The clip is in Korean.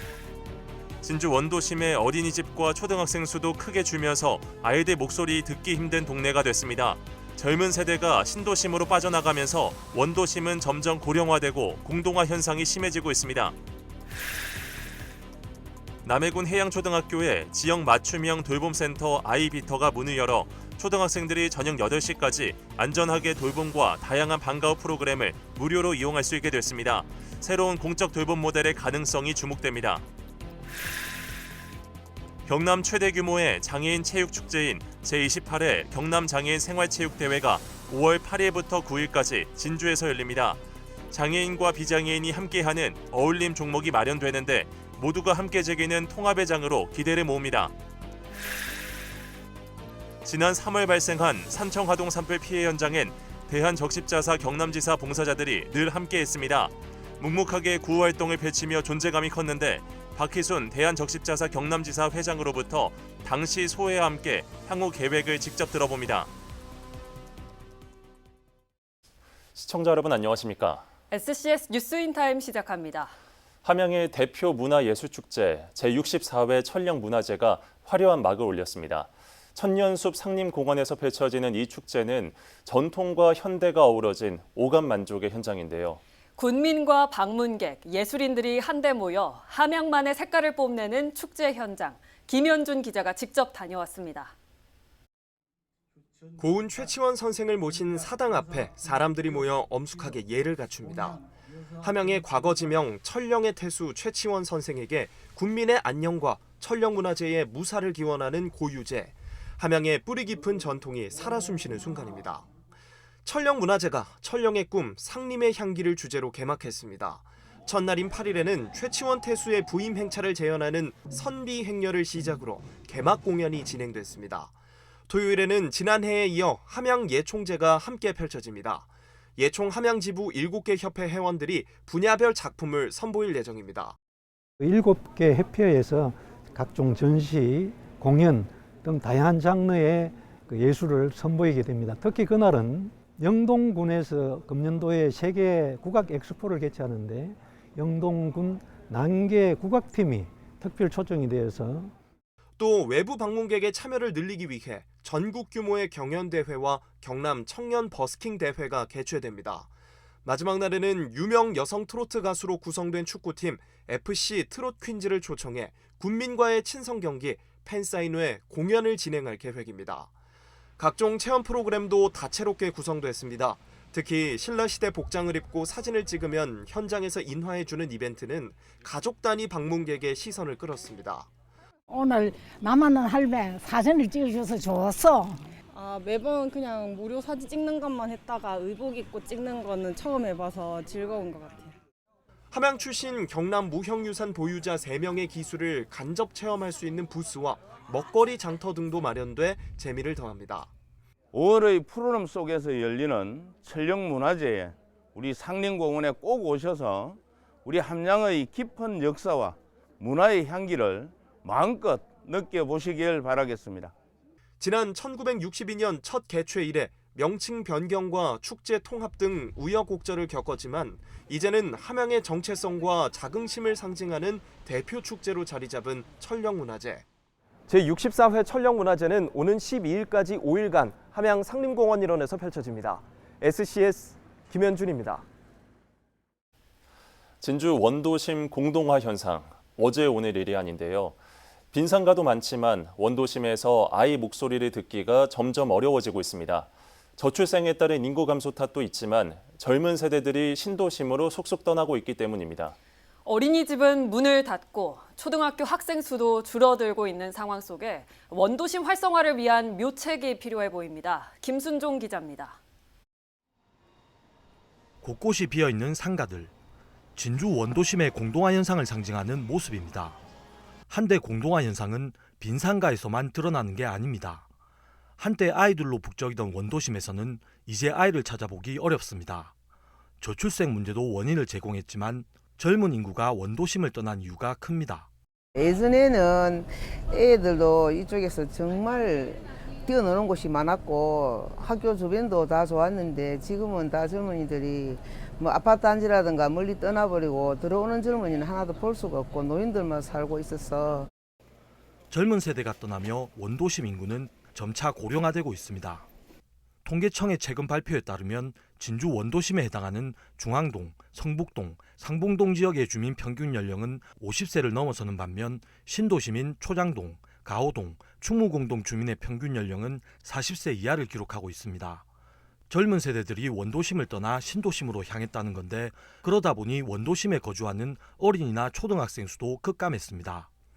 진주 원도심의 어린이집과 초등학생 수도 크게 줄면서 아이들 목소리 듣기 힘든 동네가 됐습니다. 젊은 세대가 신도심으로 빠져나가면서 원도심은 점점 고령화되고 공동화 현상이 심해지고 있습니다. 남해군 해양초등학교에 지역 맞춤형 돌봄센터 아이비터가 문을 열어 초등학생들이 저녁 8시까지 안전하게 돌봄과 다양한 방과후 프로그램을 무료로 이용할 수 있게 됐습니다. 새로운 공적 돌봄 모델의 가능성이 주목됩니다. 경남 최대 규모의 장애인 체육 축제인 제28회 경남 장애인 생활체육대회가 5월 8일부터 9일까지 진주에서 열립니다. 장애인과 비장애인이 함께하는 어울림 종목이 마련되는데 모두가 함께 즐기는 통합의 장으로 기대를 모읍니다. 지난 3월 발생한 산청하동 산불 피해 현장엔 대한적십자사 경남지사 봉사자들이 늘 함께했습니다. 묵묵하게 구호 활동을 펼치며 존재감이 컸는데 박희순 대한적십자사 경남지사 회장으로부터 당시 소회와 함께 향후 계획을 직접 들어봅니다. 시청자 여러분 안녕하십니까? SCS 뉴스인 타임 시작합니다. 함양의 대표 문화예술축제 제64회 천령문화제가 화려한 막을 올렸습니다. 천년숲 상림공원에서 펼쳐지는 이 축제는 전통과 현대가 어우러진 오감 만족의 현장인데요. 군민과 방문객, 예술인들이 한데 모여 함양만의 색깔을 뽐내는 축제 현장. 김현준 기자가 직접 다녀왔습니다. 고운 최치원 선생을 모신 사당 앞에 사람들이 모여 엄숙하게 예를 갖춥니다. 함양의 과거 지명 천령의 태수 최치원 선생에게 군민의 안녕과 천령문화제의 무사를 기원하는 고유제, 함양의 뿌리 깊은 전통이 살아 숨쉬는 순간입니다. 천령문화제가 천령의 꿈, 상림의 향기를 주제로 개막했습니다. 첫날인 8일에는 최치원 태수의 부임 행차를 재현하는 선비 행렬을 시작으로 개막 공연이 진행됐습니다. 토요일에는 지난해에 이어 함양 예총제가 함께 펼쳐집니다. 예총 함양 지부 7개 협회 회원들이 분야별 작품을 선보일 예정입니다. 일곱 개 해피어에서 각종 전시, 공연 등 다양한 장르의 그 예술을 선보이게 됩니다. 특히 그날은 영동군에서 금년도에 세계 국악 엑스포를 개최하는데 영동군 난계 국악팀이 특별 초청이 되어서 또 외부 방문객의 참여를 늘리기 위해 전국 규모의 경연 대회와 경남 청년 버스킹 대회가 개최됩니다. 마지막 날에는 유명 여성 트로트 가수로 구성된 축구팀 FC 트롯 퀸즈를 초청해 군민과의 친선 경기 팬사인회 공연을 진행할 계획입니다. 각종 체험 프로그램도 다채롭게 구성됐습니다. 특히 신라시대 복장을 입고 사진을 찍으면 현장에서 인화해주는 이벤트는 가족 단위 방문객의 시선을 끌었습니다. 오늘 남아는 할매 사진을 찍어줘서 좋았어. 아, 매번 그냥 무료 사진 찍는 것만 했다가 의복 입고 찍는 거는 처음 해봐서 즐거운 것 같아요. 함양 출신 경남 무형유산 보유자 3명의 기술을 간접 체험할 수 있는 부스와 먹거리 장터 등도 마련돼 재미를 더합니다. 5월의 프로그램 속에서 열리는 천령문화제에 우리 상림공원에 꼭 오셔서 우리 함양의 깊은 역사와 문화의 향기를 마음껏 느껴보시길 바라겠습니다. 지난 1962년 첫 개최 이래 명칭 변경과 축제 통합 등 우여곡절을 겪었지만 이제는 함양의 정체성과 자긍심을 상징하는 대표 축제로 자리 잡은 천령문화제. 제64회 천령문화제는 오는 12일까지 5일간 함양 상림공원 일원에서 펼쳐집니다. SCS 김현준입니다. 진주 원도심 공동화 현상 어제 오늘 일이 아닌데요. 빈상가도 많지만 원도심에서 아이 목소리를 듣기가 점점 어려워지고 있습니다. 저출생에 따른 인구 감소 탓도 있지만 젊은 세대들이 신도심으로 속속 떠나고 있기 때문입니다. 어린이집은 문을 닫고 초등학교 학생 수도 줄어들고 있는 상황 속에 원도심 활성화를 위한 묘책이 필요해 보입니다. 김순종 기자입니다. 곳곳이 비어 있는 상가들. 진주 원도심의 공동화 현상을 상징하는 모습입니다. 한때 공동화 현상은 빈 상가에서만 드러나는 게 아닙니다. 한때 아이들로 북적이던 원도심에서는 이제 아이를 찾아보기 어렵습니다. 저출생 문제도 원인을 제공했지만 젊은 인구가 원도심을 떠난 이유가 큽니다. 예전에는 애들도 이쪽에서 정말 뛰어노는 곳이 많았고 학교 주변도 다 좋았는데 지금은 다 젊은이들이 뭐 아파트 단지라든가 멀리 떠나버리고 들어오는 젊은이는 하나도 볼 수가 없고 노인들만 살고 있어서 젊은 세대가 떠나며 원도심 인구는 점차 고령화되고 있습니다. 통계청의 최근 발표에 따르면 진주 원도심에 해당하는 중앙동, 성북동, 상봉동 지역의 주민 평균 연령은 50세를 넘어서는 반면 신도심인 초장동, 가호동, 충무공동 주민의 평균 연령은 40세 이하를 기록하고 있습니다. 젊은 세대들이 원도심을 떠나 신도심으로 향했다는 건데 그러다 보니 원도심에 거주하는 어린이나 초등학생 수도 급감했습니다.